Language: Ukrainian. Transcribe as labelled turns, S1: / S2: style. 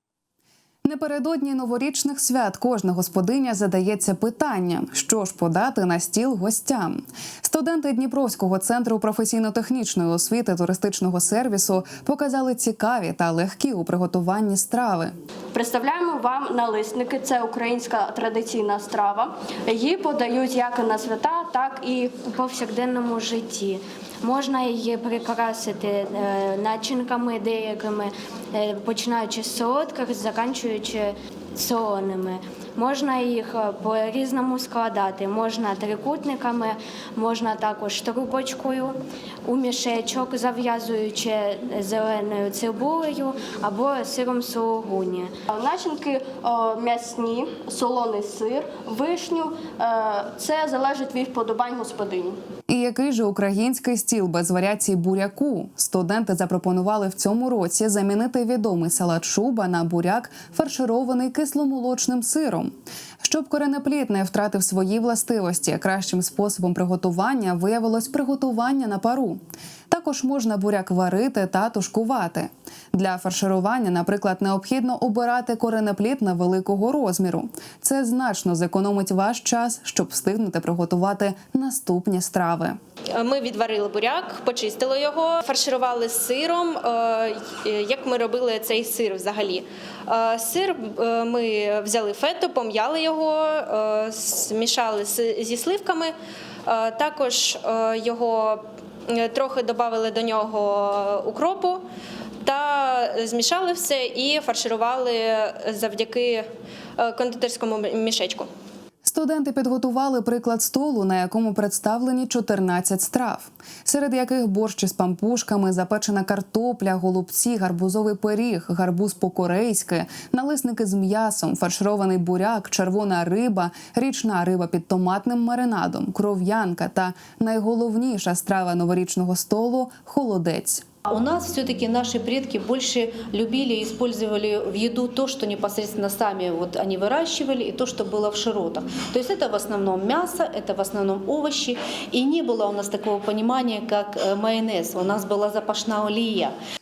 S1: Напередодні новорічних свят кожна господиня задається питанням, що ж подати на стіл гостям. Студенти Дніпровського центру професійно-технічної освіти туристичного сервісу показали цікаві та легкі у приготуванні страви.
S2: Представляємо вам налисники. Це українська традиційна страва. Її подають як на свята, так і
S3: у повсякденному житті. Можна її прикрасити е, начинками деякими, е, починаючи з солодких, заканчуючи солоними. Можна їх е, по-різному складати. Можна трикутниками, можна також трубочкою у мішечок, зав'язуючи зеленою цибулею або сиром сулугуні.
S2: начинки о, м'ясні, солоний сир, вишню. Е, Це залежить від вподобань господині.
S1: І який же український стіл без варіацій буряку? Студенти запропонували в цьому році замінити відомий салат шуба на буряк, фарширований кисломолочним сиром. Щоб коренеплід не втратив свої властивості, кращим способом приготування виявилось приготування на пару. Також можна буряк варити та тушкувати. Для фарширування, наприклад, необхідно обирати коренеплід невеликого розміру. Це значно зекономить ваш час, щоб встигнути приготувати наступні страви.
S4: Ми відварили буряк, почистили його, фарширували сиром. е, Як ми робили цей сир взагалі? Е, Сир е, ми взяли фету, пом'яли його, е, змішали зі сливками. Е, Також е, його е, трохи додали до нього укропу та змішали все і фарширували завдяки е, кондитерському мішечку.
S1: Студенти підготували приклад столу, на якому представлені 14 страв, серед яких борщ із пампушками, запечена картопля, голубці, гарбузовий пиріг, гарбуз по-корейськи, налисники з м'ясом, фарширований буряк, червона риба, річна риба під томатним маринадом, кров'янка та найголовніша страва новорічного столу холодець.
S5: У нас все-таки наши предки больше любили и использовали в еду то, что непосредственно сами вот они выращивали, и то, что было в широтах. То есть это в основном мясо, это в основном овощи. И не было у нас такого понимания, как э, майонез. У нас была запашная олия.